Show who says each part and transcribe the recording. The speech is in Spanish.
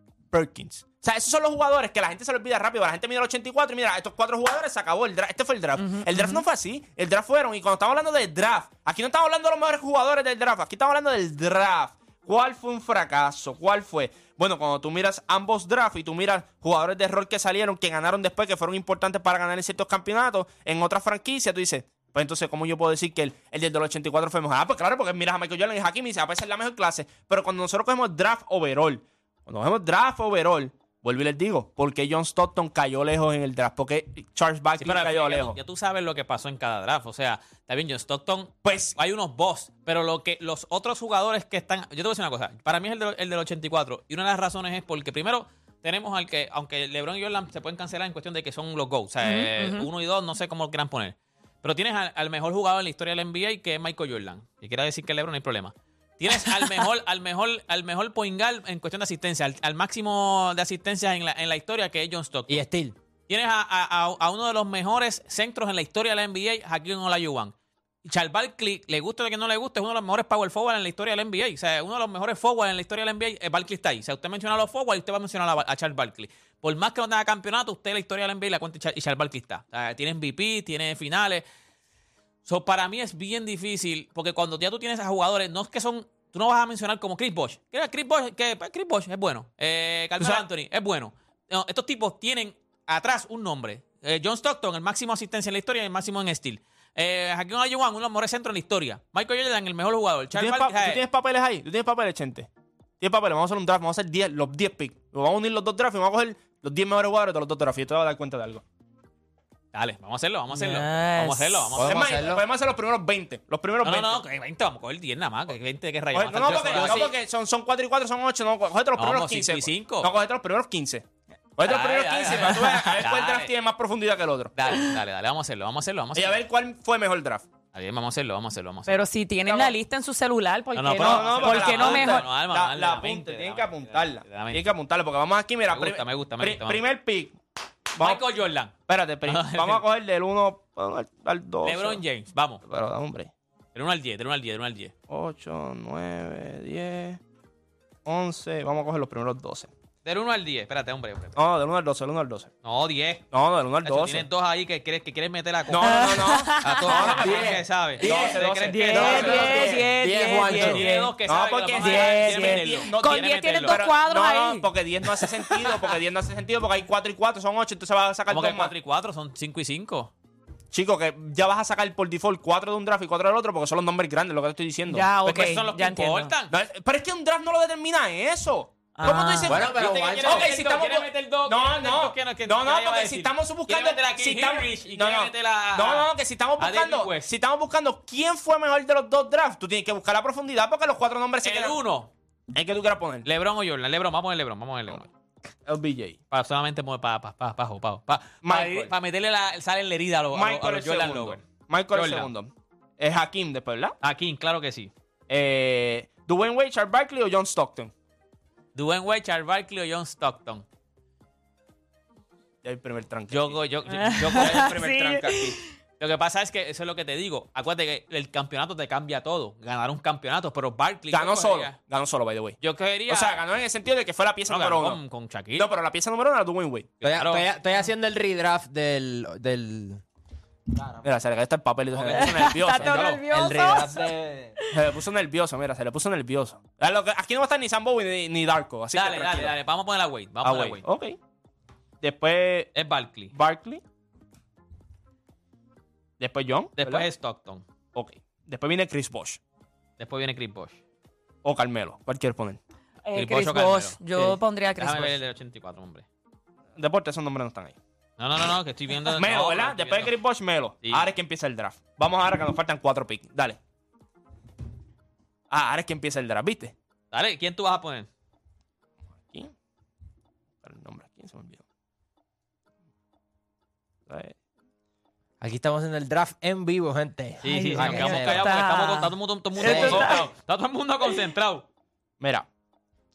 Speaker 1: Perkins. O sea, esos son los jugadores que la gente se lo olvida rápido. La gente mira el 84 y mira, estos cuatro jugadores se acabó el draft. Este fue el draft. el draft no fue así. El draft fueron. Y cuando estamos hablando del draft, aquí no estamos hablando de los mejores jugadores del draft. Aquí estamos hablando del draft. ¿Cuál fue un fracaso? ¿Cuál fue? Bueno, cuando tú miras ambos drafts y tú miras jugadores de rol que salieron, que ganaron después, que fueron importantes para ganar en ciertos campeonatos, en otras franquicias, tú dices, pues entonces, ¿cómo yo puedo decir que el, el del 84 fue mejor? Ah, pues claro, porque miras a Michael Jordan y Hakim y dices, ah, pues esa es la mejor clase. Pero cuando nosotros cogemos draft overall, cuando vemos draft overall, vuelvo y les digo, porque John Stockton cayó lejos en el draft, porque Charles
Speaker 2: Sí,
Speaker 1: Barkley
Speaker 2: pero
Speaker 1: cayó
Speaker 2: ya,
Speaker 1: lejos.
Speaker 2: tú- ya tú sabes lo que pasó en cada draft. O sea, está bien, John Stockton.
Speaker 1: Pues-
Speaker 2: hay unos boss, pero lo que los otros jugadores que están. Yo te voy a decir una cosa. Para mí es el, del- el del 84. Y una de las razones es porque primero tenemos al que, aunque LeBron y Jordan se pueden cancelar en cuestión de que son los GOATs. O sea, eh, uno y dos, no sé cómo lo quieran poner. Pero tienes al, al mejor jugador en la historia del NBA que es Michael Jordan. Y quiera decir que LeBron no hay problema. Tienes al mejor, al mejor, al mejor point guard en cuestión de asistencia, al, al máximo de asistencia en la, en la historia que es John Stockton.
Speaker 3: Y Steel.
Speaker 2: Tienes a, a- a- a uno de los mejores centros en la historia de la NBA, Hakim Olajuwon. Y Charles Barkley, le guste o que no le guste, es uno de los mejores power forward en la historia del NBA. O sea, uno de los mejores forward en la historia del NBA, eh, Barkley está ahí. O sea, usted menciona a los forward y usted va a mencionar a, Bar- a Charles Barkley. Por más que no tenga campeonato, usted en la historia del NBA la cuenta y Char- y Charles Barkley está. O sea, tiene MVP, tiene finales. So, para mí es bien difícil, porque cuando ya tú tienes a jugadores, no es que son. Tú no vas a mencionar como Chris Bosh. Que Chris Bosh, que pues, Chris Bosh es bueno. Eh, Carmelo
Speaker 1: O sea-
Speaker 2: Anthony es bueno. No, estos tipos tienen atrás un nombre. Eh, John Stockton, el máximo asistencia en la historia y el máximo en Steel. Eh, Hakim Olajuwon, uno de los mejores centros en la historia. Michael Jordan, el mejor jugador.
Speaker 1: ¿Tú
Speaker 2: Charles
Speaker 1: tienes, pa-
Speaker 2: Barkley,
Speaker 1: tú
Speaker 2: eh,
Speaker 1: tienes papeles ahí? ¿Tú tienes papeles, Chente? ¿Tienes papeles? Vamos a hacer un draft, vamos a hacer 10, los 10 picks. Los Vamos a unir los dos drafts y vamos a coger los 10 mejores jugadores de los dos drafts. Y te vas a dar cuenta de algo.
Speaker 2: Dale, vamos a hacerlo, vamos a hacerlo.
Speaker 3: Yes.
Speaker 2: Vamos a hacerlo, vamos a hacerlo.
Speaker 1: es más,
Speaker 3: hacerlo.
Speaker 1: podemos hacer los primeros 20. Los primeros
Speaker 2: No,
Speaker 1: 20.
Speaker 2: no, no, que 20, vamos a coger 10 nada más. que 20 que rayos.
Speaker 1: Coge- no, no, porque,
Speaker 2: Yo
Speaker 1: no,
Speaker 2: sí-
Speaker 1: porque son, son 4 y 4, son 8. No, cogete los
Speaker 2: No,
Speaker 1: primeros
Speaker 2: vamos,
Speaker 1: 15.
Speaker 2: cinco y cinco.
Speaker 1: No, cogete los primeros 15. Cogete los
Speaker 2: Dale,
Speaker 1: primeros
Speaker 2: dale,
Speaker 1: 15
Speaker 2: dale.
Speaker 1: para tú veas a ver cuál
Speaker 2: Dale.
Speaker 1: draft tiene más profundidad que el otro.
Speaker 2: Dale, dale, dale, vamos a hacerlo, vamos a hacerlo, vamos a
Speaker 1: Y a
Speaker 2: hacerlo.
Speaker 1: ver cuál fue mejor draft.
Speaker 2: Está bien, vamos a hacerlo, vamos a hacerlo, vamos a hacerlo.
Speaker 4: Pero si tienen la lista en su celular, ¿por qué
Speaker 2: No,
Speaker 4: no?
Speaker 2: no, pero- no, no,
Speaker 4: ¿Por
Speaker 2: pero
Speaker 4: qué
Speaker 2: la
Speaker 4: no
Speaker 2: punta,
Speaker 4: mejor?
Speaker 2: no, Alma,
Speaker 1: La,
Speaker 2: dale,
Speaker 1: la
Speaker 2: la
Speaker 1: apunta,
Speaker 2: mente,
Speaker 1: tienen
Speaker 2: la mente,
Speaker 1: que apuntarla.
Speaker 2: la mente.
Speaker 1: Tienen que apuntarla porque vamos aquí, mira.
Speaker 2: Me gusta,
Speaker 1: prim-
Speaker 2: me gusta, me
Speaker 1: pri-
Speaker 2: gusta, me
Speaker 1: Primer pick. Vamos-
Speaker 2: Michael Jordan,
Speaker 1: Espérate, prim-
Speaker 2: Ah,
Speaker 1: vamos a coger del 1 al 2.
Speaker 2: LeBron James, vamos.
Speaker 1: Pero, hombre.
Speaker 2: Del 1 al 10, del 1 al 10, del 1 al 10.
Speaker 1: 8, 9, 10, 11. Vamos a coger los primeros 12.
Speaker 2: Del 1 al 10, espérate, hombre. hombre.
Speaker 1: No, del 1 al 12, del 1 al 12.
Speaker 2: No, 10.
Speaker 1: No, del 1 al
Speaker 2: Nacho,
Speaker 1: 12.
Speaker 2: Tienes dos ahí que quieres, que quieres meter la
Speaker 1: No, no, no.
Speaker 2: A todos
Speaker 1: No,
Speaker 2: los
Speaker 1: diez.
Speaker 2: que sabes.
Speaker 1: Diez,
Speaker 2: No, ¿te
Speaker 1: doce.
Speaker 2: crees que
Speaker 1: Diez,
Speaker 2: no?
Speaker 1: diez,
Speaker 2: Pero
Speaker 1: diez,
Speaker 2: tiene-
Speaker 3: diez,
Speaker 2: tiene
Speaker 3: Juancho.
Speaker 2: dos, tiene dos que
Speaker 1: No,
Speaker 2: saben que
Speaker 1: porque
Speaker 2: lo van a
Speaker 1: diez,
Speaker 2: dar, quiere
Speaker 1: diez,
Speaker 2: meterlo.
Speaker 1: diez,
Speaker 2: Quiere
Speaker 1: no,
Speaker 4: Con diez tienes
Speaker 2: meterlo.
Speaker 4: dos cuadros
Speaker 1: no, no,
Speaker 4: ahí.
Speaker 1: porque 10 no hace sentido, porque 10 no hace sentido, porque hay 4 y 4, son 8, entonces vas a sacar
Speaker 2: Como que
Speaker 1: dos más.
Speaker 2: 4 y 4 son 5 y 5.
Speaker 1: Chico, que ya vas a sacar por default 4 de un draft y 4 del otro, porque son los nombres grandes, lo que te estoy diciendo.
Speaker 4: Ya, ok,
Speaker 2: Porque esos son los que
Speaker 4: ya entiendo.
Speaker 2: importan.
Speaker 1: No, es- pero es que un draft no lo determina eso. ¿Cómo tú dices?
Speaker 3: Bueno, pero
Speaker 1: Ok,
Speaker 3: Juancho-
Speaker 1: ok, si estamos
Speaker 2: Quiere meter dos, quiere
Speaker 1: No,
Speaker 2: meter
Speaker 1: no.
Speaker 2: dos que no- que
Speaker 1: No,
Speaker 2: nadie va
Speaker 1: no,
Speaker 2: a
Speaker 1: porque si
Speaker 2: decir.
Speaker 1: estamos
Speaker 2: Quiere
Speaker 1: buscando
Speaker 2: meter a Keith
Speaker 1: si estamos
Speaker 2: Hinrich y
Speaker 1: No,
Speaker 2: quiere
Speaker 1: no.
Speaker 2: meter a-
Speaker 1: No, no, que si estamos
Speaker 2: a David
Speaker 1: buscando
Speaker 2: West.
Speaker 1: si estamos buscando quién fue mejor de los dos drafts, tú tienes que buscar la profundidad porque los cuatro nombres se
Speaker 2: El
Speaker 1: quedan
Speaker 2: 1,
Speaker 1: Es que tú quieras poner.
Speaker 2: LeBron o Jordan. LeBron, vamos a poner LeBron, vamos a poner LeBron.
Speaker 1: LBJ.
Speaker 2: Para solamente para pa, pa, pa, pa, pa, pa,
Speaker 1: Michael.
Speaker 2: para meterle la, sal en la herida a los, a los- a
Speaker 1: Michael
Speaker 2: los
Speaker 1: el
Speaker 2: Jordan
Speaker 1: segundo.
Speaker 2: Lover.
Speaker 1: Michael el
Speaker 2: Jordan.
Speaker 1: segundo. Es Hakim después, ¿verdad?
Speaker 2: Aquí, claro que sí.
Speaker 1: Eh, Dwayne Wade, Charles Barkley o John Stockton.
Speaker 2: Dwayne Wade, Charles Barkley o John Stockton.
Speaker 1: Ya el primer tranque.
Speaker 2: Yo,
Speaker 1: aquí.
Speaker 2: yo, yo, yo,
Speaker 1: Ya hay el primer
Speaker 4: Sí.
Speaker 1: tranque aquí.
Speaker 2: Lo que pasa es que eso es lo que te digo. Acuérdate que el campeonato te cambia todo. Ganaron campeonatos, pero Barkley.
Speaker 1: Ganó solo. Ganó solo, by the way.
Speaker 2: Yo quería.
Speaker 1: O sea, ganó en el sentido de que fue la pieza
Speaker 2: No,
Speaker 1: número
Speaker 2: ganó
Speaker 1: uno.
Speaker 2: con- con Shaquille.
Speaker 1: No, pero la pieza número uno era Dwayne Wade.
Speaker 3: Estoy,
Speaker 2: Claro.
Speaker 3: estoy- estoy haciendo el redraft del. del
Speaker 1: Mira, se le cayó hasta el papelito. Se le
Speaker 3: Ok.
Speaker 1: puso nervioso.
Speaker 4: Está todo
Speaker 1: Míralo.
Speaker 4: nervioso.
Speaker 3: El redraft de.
Speaker 1: Se le puso nervioso, mira, se le puso nervioso. A lo que- Aquí no va a estar ni Sam Bowie ni, ni Darko. Así
Speaker 2: dale,
Speaker 1: que
Speaker 2: dale,
Speaker 1: tranquilo.
Speaker 2: dale. Vamos a poner la Wade. Vamos
Speaker 1: Ah,
Speaker 2: a poner la Wade.
Speaker 1: Wade. Ok. Después
Speaker 2: Es Barkley.
Speaker 1: Barkley. Después John.
Speaker 2: Después
Speaker 1: ¿verdad?
Speaker 2: es Stockton.
Speaker 1: Ok. Después viene Chris Bosch.
Speaker 2: Después viene Chris Bosh.
Speaker 1: O Carmelo. Cualquier poner.
Speaker 4: Eh,
Speaker 2: Chris
Speaker 4: Chris
Speaker 2: Bosh o Carmelo.
Speaker 4: Bosh. Yo
Speaker 2: Sí.
Speaker 4: pondría a Chris
Speaker 2: Déjame ver el
Speaker 4: Bosh.
Speaker 2: del 84, hombre.
Speaker 1: Deporte, esos nombres no están ahí.
Speaker 2: No, no, no, no, que estoy viendo.
Speaker 1: Melo,
Speaker 2: no,
Speaker 1: ¿verdad?
Speaker 2: pero estoy
Speaker 1: Después de Chris
Speaker 2: viendo-
Speaker 1: Bosch, Melo.
Speaker 2: Sí.
Speaker 1: Ahora es que empieza el draft. Vamos ahora que nos faltan cuatro picks. Dale. Ah, ahora es que empieza el draft, ¿viste?
Speaker 2: Dale, ¿quién tú vas a poner?
Speaker 1: ¿Quién? Pero El nombre, ¿quién se me olvidó? Eh,
Speaker 3: Aquí estamos en el draft en vivo, gente.
Speaker 2: Sí,
Speaker 4: Ay,
Speaker 2: sí, sí,
Speaker 4: Dios
Speaker 2: nos quedamos
Speaker 4: mío.
Speaker 2: callados porque
Speaker 4: Está-
Speaker 2: estamos con- está todo el mundo, todo el mundo
Speaker 3: Esto está-
Speaker 2: concentrado. Está todo el mundo concentrado.
Speaker 1: Mira,